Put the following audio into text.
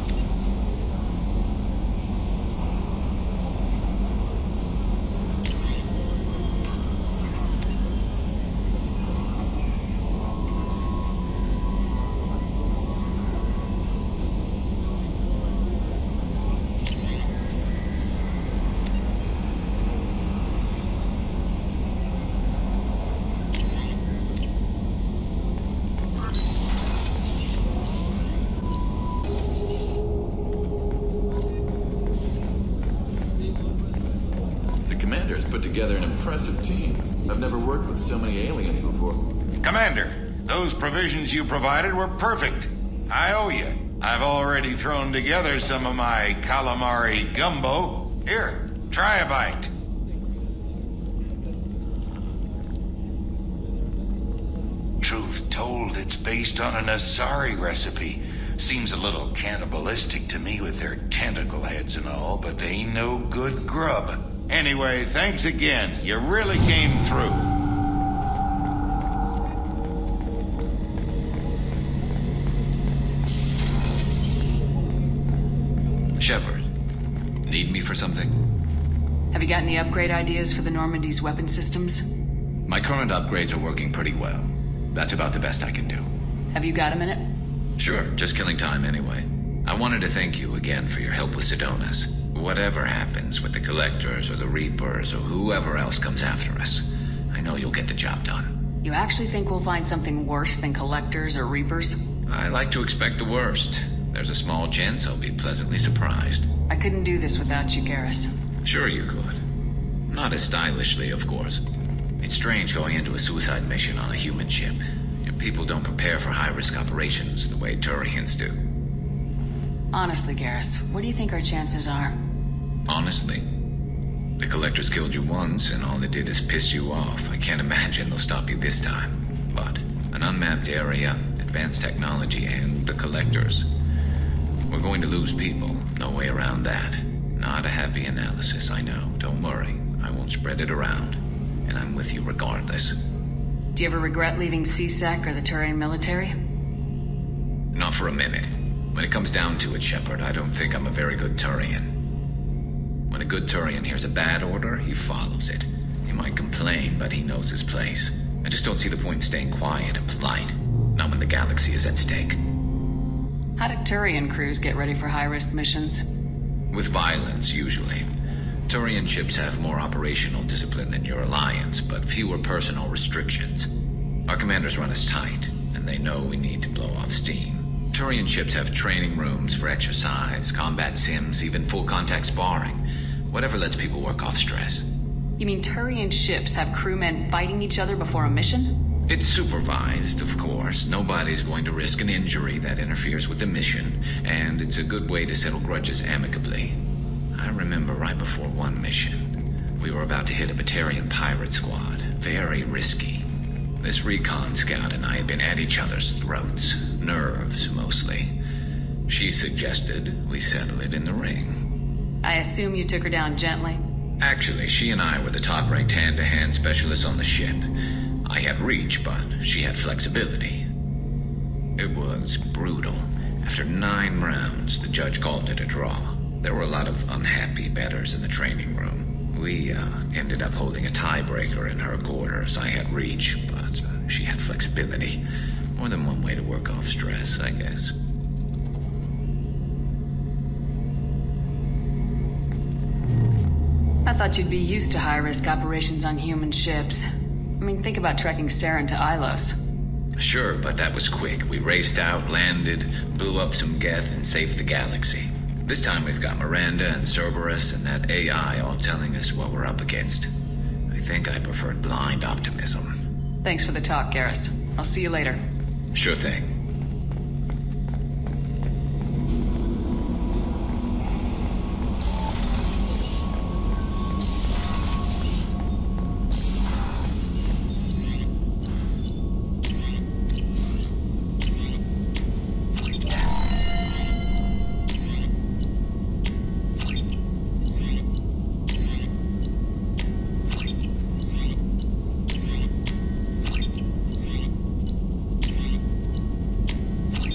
Put together an impressive team. I've never worked with so many aliens before. Commander, those provisions you provided were perfect. I owe you. I've already thrown together some of my calamari gumbo. Here, try a bite. Truth told, it's based on an Asari recipe. Seems a little cannibalistic to me with their tentacle heads and all, but they ain't no good grub. Anyway, thanks again. You really came through. Shepard, need me for something? Have you got any upgrade ideas for the Normandy's weapon systems? My current upgrades are working pretty well. That's about the best I can do. Have you got a minute? Sure, just killing time anyway. I wanted to thank you again for your help with Sidonis. Whatever happens with the Collectors or the Reapers or whoever else comes after us, I know you'll get the job done. You actually think we'll find something worse than collectors or reapers? I like to expect the worst. There's a small chance I'll be pleasantly surprised. I couldn't do this without you, Garrus. Sure you could. Not as stylishly, of course. It's strange going into a suicide mission on a human ship. Your people don't prepare for high-risk operations the way Turians do. Honestly, Garrus, what do you think our chances are? Honestly, the Collectors killed you once, and all they did is piss you off. I can't imagine they'll stop you this time. But an unmapped area, advanced technology, and the Collectors. We're going to lose people. No way around that. Not a happy analysis, I know. Don't worry. I won't spread it around. And I'm with you regardless. Do you ever regret leaving CSEC or the Turian military? Not for a minute. When it comes down to it, Shepard, I don't think I'm a very good Turian. When a good Turian hears a bad order, he follows it. He might complain, but he knows his place. I just don't see the point in staying quiet and polite. Not when the galaxy is at stake. How do Turian crews get ready for high-risk missions? With violence, usually. Turian ships have more operational discipline than your alliance, but fewer personal restrictions. Our commanders run us tight, and they know we need to blow off steam. Turian ships have training rooms for exercise, combat sims, even full contact sparring. Whatever lets people work off stress. You mean Turian ships have crewmen fighting each other before a mission? It's supervised, of course. Nobody's going to risk an injury that interferes with the mission, and it's a good way to settle grudges amicably. I remember right before one mission, we were about to hit a Batarian pirate squad. Very risky. This recon scout and I had been at each other's throats. Nerves, mostly. She suggested we settle it in the ring. I assume you took her down gently? Actually, she and I were the top ranked hand to hand specialists on the ship. I had reach, but she had flexibility. It was brutal. After nine rounds, the judge called it a draw. There were a lot of unhappy betters in the training room. We uh, ended up holding a tiebreaker in her quarters. I had reach, but uh, she had flexibility. More than one way to work off stress, I guess. I thought you'd be used to high-risk operations on human ships. I mean, think about trekking Saren to Ilos. Sure, but that was quick. We raced out, landed, blew up some Geth, and saved the galaxy. This time we've got Miranda and Cerberus and that AI all telling us what we're up against. I think I preferred blind optimism. Thanks for the talk, Garrus. I'll see you later. Sure thing.